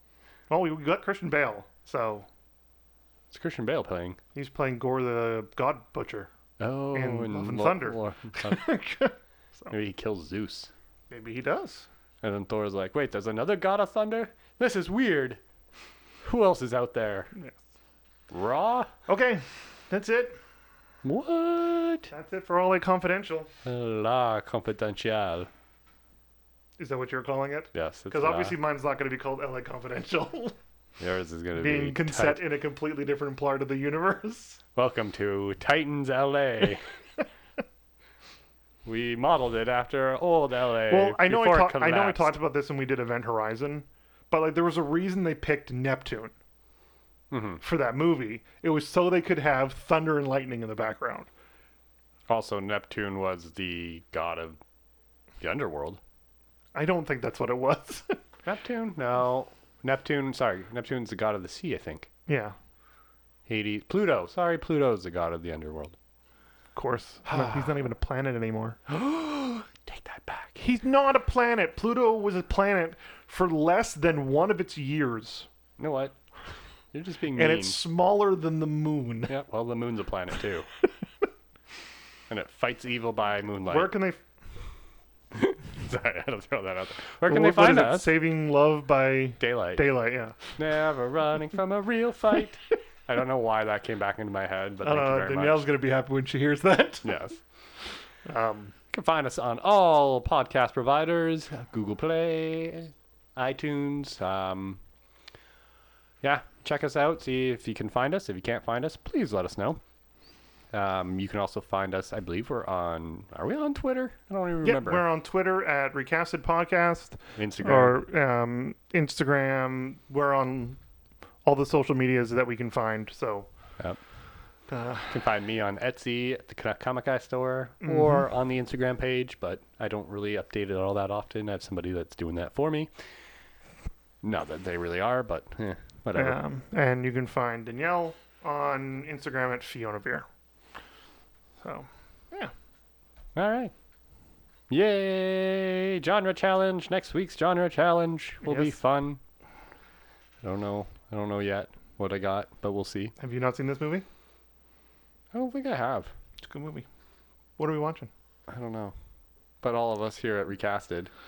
Well, we we got Christian Bale, so It's Christian Bale playing. he's playing Gore the God Butcher. Oh, And Love and Lo- Thunder. Lo- Thun- Maybe he kills Zeus. Maybe he does. And then Thor's like, wait, there's another god of thunder? This is weird. Who else is out there? Yes. Raw? Okay, that's it. What? That's it for All A Confidential. La Confidential. Is that what you're calling it? Yes. it's Because La. obviously mine's not going to be called LA Confidential, Yours is going to be. being tight. set in a completely different part of the universe. Welcome to Titans LA. we modeled it after old LA. Well, I know we before it talked. I know we collapsed. talked about this when we did Event Horizon, but like there was a reason they picked Neptune Mm-hmm. for that movie. It was so they could have thunder and lightning in the background. Also, Neptune was the god of the underworld. I don't think that's what it was. Neptune? No. Neptune, sorry. Neptune's the god of the sea, I think. yeah, Hades. Pluto. Sorry, Pluto's the god of the underworld. of course. No, he's not even a planet anymore. Take that back. He's not a planet. Pluto was a planet for less than one of its years, You know what? You're just being mean. and it's smaller than the moon. Yeah, well, the moon's a planet, too. and it fights evil by moonlight. Where can they? Sorry, I had to throw that out there. Where can what- they find what is it? us? Saving love by Daylight. daylight. Yeah. Never running from a real fight. I don't know why that came back into my head, but thank you Uh, very Danielle's much. gonna be happy when she hears that. Yes. You Um, can find us on all podcast providers, Google Play, iTunes. Um, yeah, check us out. See if you can find us. If you can't find us, please let us know. Um, you can also find us. I believe we're on. Are we on Twitter? I don't even yep, remember. we're on Twitter at Recasted Podcast Instagram. or um, Instagram. We're on all the social medias that we can find. So Yep. uh, You can find me on Etsy at the Canuck Comic Eye store Mm-hmm. or on the Instagram page, but I don't really update it all that often. I have somebody that's doing that for me. Not that they really are, but eh, whatever. um, and you can find Danielle on Instagram at Fiona Beer. So yeah, All right. Yay! Genre challenge. Next week's genre challenge will be Yes. fun. I don't know. I don't know yet what I got, but we'll see. have you not seen this movie? I don't think I have. It's a good movie. What are we watching? I don't know. But all of us here at Recasted